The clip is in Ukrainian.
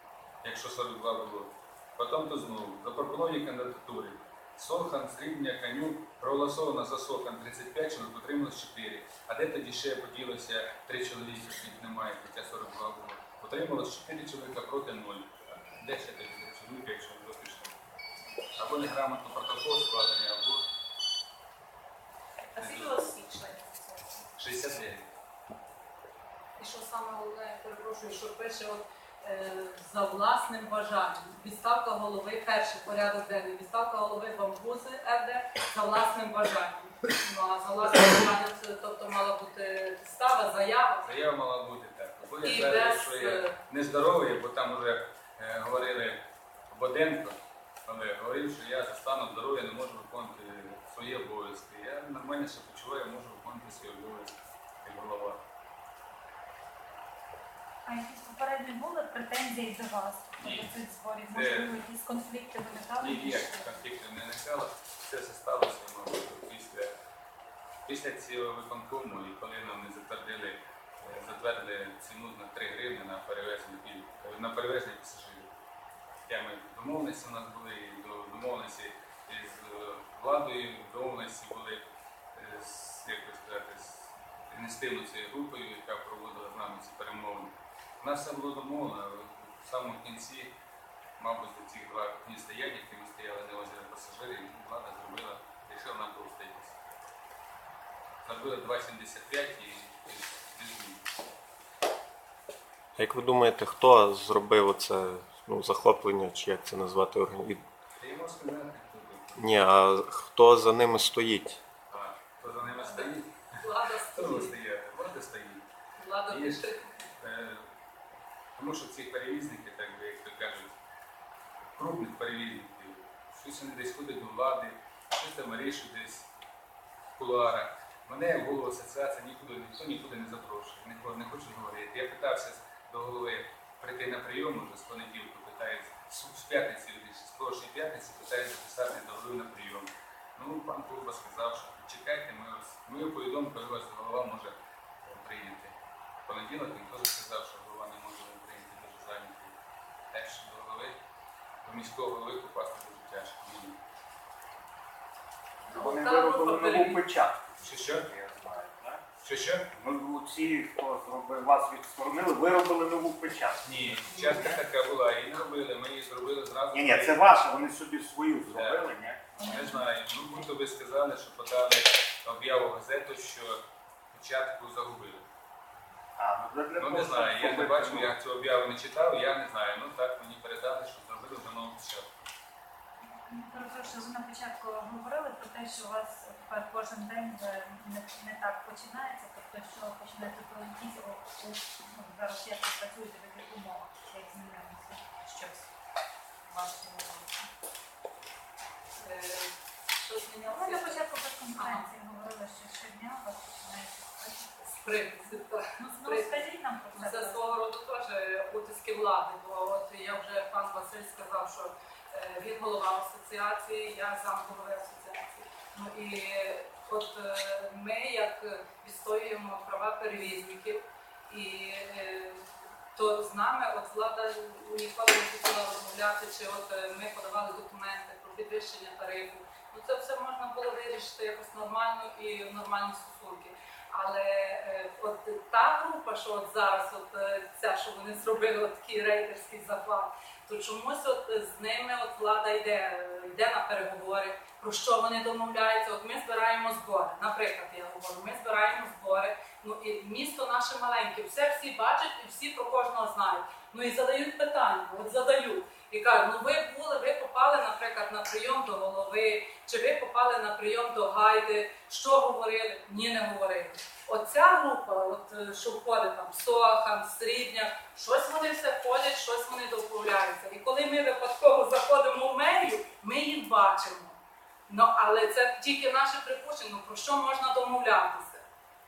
якщо 42 було. Потім то знову запропоновані кандидатури. Сохан, Срібня, Канюк, проголосовано за Сохан 35 чоловік, утрималось 4. А де тоді ще поділося 3 чоловіки, яких немає, хоча 42 було. Утрималось 4 чоловіка проти 0. Де ще тоді 3 чоловіка, якщо не випишемо? Або неграмотно протокол складений, або А скільки у вас всіх членів? 69. І що саме головне, перепрошую, що пише от, е, за власним бажанням. Відставка голови, перший порядок денний, відставка голови бамбузи РД за власним бажанням. Ну а за власним бажанням це тобто мала бути підстава, заява. Заява мала бути І я без, що я е, нездоровий, бо там вже е, говорили Боденко, але говорив, що я за станом здоров'я не можу виконувати свої обов'язки. Я нормально себе почуваю, можу виконувати свої обов'язки як голова. А якісь попередні були претензії до вас Ні. до цих зборів? Можливо, якісь конфлікти виникали? Ніяких конфліктів не виникало. Все це сталося мабуть, після, після цього виконкому, і коли нам не затвердили, затвердили ціну на 3 гривні на перевезення, піль- на перевезення пасажирів. Я ми домовленості у нас були, домовленості із е, владою, домовленості були е, з, як сказати, з ініціативною цією групою, яка проводила з нами ці перемовини. У нас все було домовлено, в самому кінці мабуть, ці два дні стояння, які ми стояли, не возили пасажирів, влада зробила, вирішила нам повстатися. Зробили 2,75 і і без змін. А Як ви думаєте, хто зробив оце ну, захоплення, чи як це назвати органі... Ти йому сказати, хто тут. Ні, а хто за ними стоїть? А хто за ними стоїть? Влада стоїть. Влада стоїть. Влада Е, Тому що ці перевізники, так би, як то кажуть, крупних перевізників, щось вони десь ходять до влади, щось там вирішують десь в кулуарах. Мене в голову асоціації нікуди, ніхто нікуди не запрошує, нікого не хоче говорити. Я питався до голови прийти на прийом вже з понеділку, питають, з п'ятниці, з прошлої п'ятниці питають записати до голови на прийом. Ну, пан Курба сказав, що чекайте, ми, ось- ми його повідомимо, коли вас голова може е, прийняти. В понеділок він теж сказав, що голова не може прийняти дуже зайнятий. Теж до голови, до міського голови попасти дуже тяжко. Вони виробили нову печатку, Що що? Що що? Ну, ці, хто зробив вас відсторонили, виробили нову печатку. Ні, частка така була, її не робили, ми її зробили зразу. Ні, ні, це ваша, вони собі свою зробили, ні? Не знаю. Ну, будь-то ви сказали, що подали об'яву в газету, що початку загубили. А, ну, для Ну того, не знаю, щоб я не зробити, бачив, ну, я цю об'яву не читав, я не знаю. Ну так мені передали, що зробили вже нову початку. Ну, Перепрошую, ви на початку говорили про те, що у вас тепер кожен день не, не так починається, тобто що починаєте про якісь ну, зараз як ви працюєте в яких умовах, як змінилося щось в вашому році. Е, Що Ви на початку прес-конференції говорили, що щодня у вас починається. Ну, ну, скажіть нам про це. Це свого роду теж утиски влади, бо от я вже пан Василь сказав, що е, він голова асоціації, я зам голови асоціації. Ну і от е, ми як відстоюємо права перевізників, і е, то з нами от влада ніколи не хотіла розмовляти, чи от е, ми подавали документи про підвищення тарифу. Ну це все можна було вирішити якось нормально і в нормальні стосунки. Але е, от та група, що от зараз, от е, ця, що вони зробили от такий рейдерський захват, то чомусь от з ними от влада йде, е, йде на переговори. Про що вони домовляються? От ми збираємо збори. Наприклад, я говорю, ми збираємо збори. Ну і місто наше маленьке, все всі бачать і всі про кожного знають. Ну і задають питання, от задають. І кажуть, ну ви були, ви попали, наприклад, на прийом до голови, чи ви попали на прийом до гайди, що говорили? Ні, не говорили. Оця група, от е, що входить там Сохан, Срібняк, щось вони все ходять, щось вони доповляються. І коли ми випадково заходимо в мерію, ми їх бачимо. Ну, але це тільки наше припущення, про що можна домовлятися.